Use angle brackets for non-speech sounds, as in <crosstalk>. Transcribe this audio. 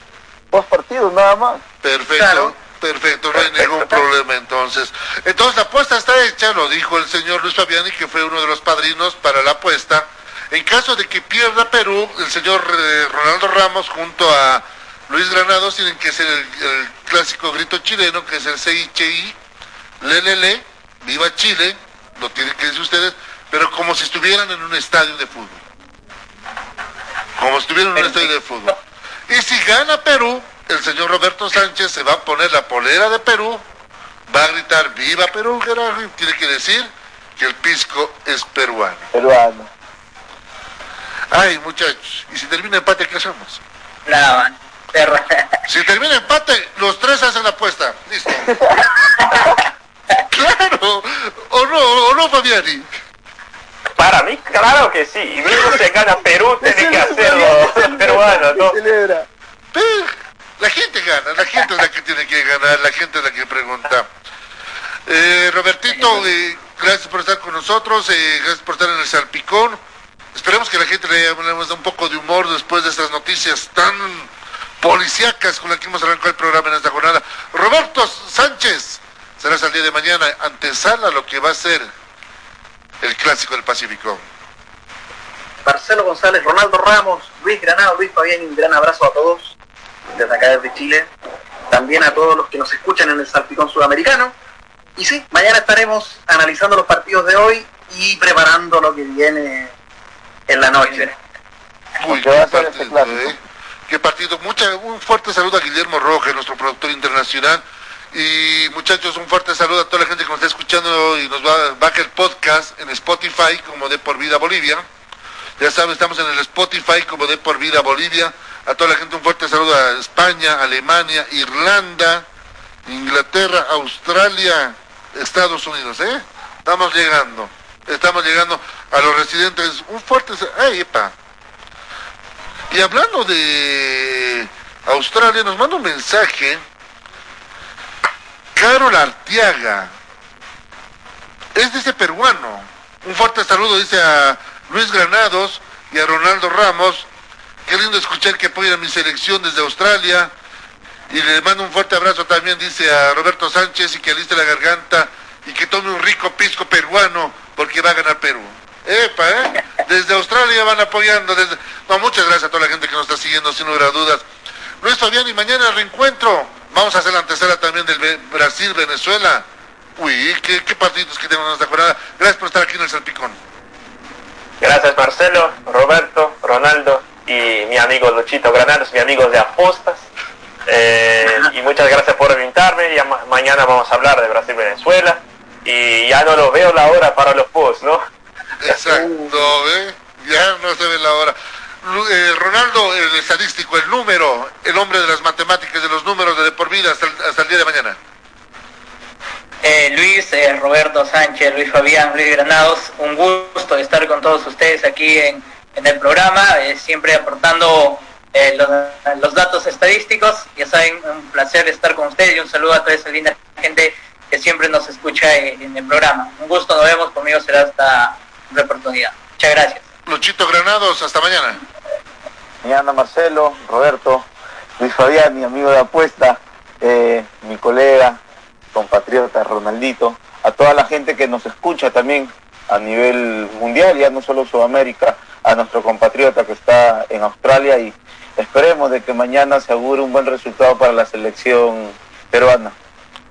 post partidos, nada más. Perfecto, Claro. perfecto, no hay ningún problema entonces. Entonces la apuesta está hecha, lo dijo el señor Luis Fabiani, que fue uno de los padrinos para la apuesta. En caso de que pierda Perú, el señor eh, Ronaldo Ramos junto a Luis Granados tienen que ser el, el clásico grito chileno, que es el CICI, le, le, le, viva Chile, lo tienen que decir ustedes, pero como si estuvieran en un estadio de fútbol. Como si estuvieran en un estadio de fútbol. Y si gana Perú, el señor Roberto Sánchez se va a poner la polera de Perú, va a gritar viva Perú, y tiene que decir que el pisco es peruano. Peruano. Ay, muchachos, y si termina empate, ¿qué hacemos? Nada más. Perra. Si termina empate, los tres hacen la apuesta. Listo. <laughs> claro, o no, o no, Fabiani. Para mí, claro que sí. Y mismo se gana Perú, tiene que hacerlo peruano, ¿no? Celebra. La gente gana, la gente es la que tiene que ganar, la gente es la que pregunta. Eh, Robertito, eh, gracias por estar con nosotros, eh, gracias por estar en el Salpicón. Esperemos que la gente le hablemos de un poco de humor después de estas noticias tan policíacas con las que hemos arrancado el programa en esta jornada. Roberto Sánchez, será el día de mañana, antesala lo que va a ser el Clásico del Pacífico. Marcelo González, Ronaldo Ramos, Luis Granado, Luis Fabián, un gran abrazo a todos desde acá desde Chile, también a todos los que nos escuchan en el Salpicón Sudamericano. Y sí, mañana estaremos analizando los partidos de hoy y preparando lo que viene en la noche. Uy, ¿Qué va a qué ser partido, clásico? ¿eh? Qué partido. Mucha, un fuerte saludo a Guillermo Rojas, nuestro productor internacional. Y muchachos, un fuerte saludo a toda la gente que nos está escuchando y nos va, baja el podcast en Spotify como de por vida Bolivia. Ya saben, estamos en el Spotify como de por vida Bolivia. A toda la gente un fuerte saludo a España, Alemania, Irlanda, Inglaterra, Australia, Estados Unidos, ¿eh? Estamos llegando. Estamos llegando a los residentes. Un fuerte... sa- ¡Ay, epa! Y hablando de Australia, nos manda un mensaje Carol Artiaga. Es de ese peruano. Un fuerte saludo, dice a Luis Granados y a Ronaldo Ramos. Qué lindo escuchar que apoyan a mi selección desde Australia. Y le mando un fuerte abrazo también, dice a Roberto Sánchez, y que aliste la garganta y que tome un rico pisco peruano porque va a ganar Perú. Epa, ¿eh? Desde Australia van apoyando. Desde... No, muchas gracias a toda la gente que nos está siguiendo, sin lugar a dudas. Luis Fabián, y mañana el reencuentro. Vamos a hacer la antesala también del Brasil-Venezuela. Uy, qué, qué partidos que tenemos en esta jornada. Gracias por estar aquí en el Salpicón. Gracias Marcelo, Roberto, Ronaldo y mi amigo Luchito Granados, mi amigo de apostas. Eh, y muchas gracias por invitarme. Ya ma- mañana vamos a hablar de Brasil-Venezuela. Y ya no lo veo la hora para los posts, ¿no? Exacto, ¿eh? Ya no se ve la hora. Eh, Ronaldo, el estadístico, el número, el hombre de las matemáticas, de los números de, de por vida hasta el, hasta el día de mañana. Eh, Luis, eh, Roberto Sánchez, Luis Fabián, Luis Granados, un gusto estar con todos ustedes aquí en, en el programa, eh, siempre aportando eh, los, los datos estadísticos. Ya saben, un placer estar con ustedes y un saludo a toda esa linda gente que siempre nos escucha eh, en el programa. Un gusto, nos vemos, conmigo será hasta otra oportunidad. Muchas gracias. Luchito Granados, hasta mañana. Mañana Marcelo, Roberto, Luis Fabián, mi amigo de apuesta, eh, mi colega, compatriota Ronaldito, a toda la gente que nos escucha también a nivel mundial, ya no solo Sudamérica, a nuestro compatriota que está en Australia y esperemos de que mañana se augure un buen resultado para la selección peruana.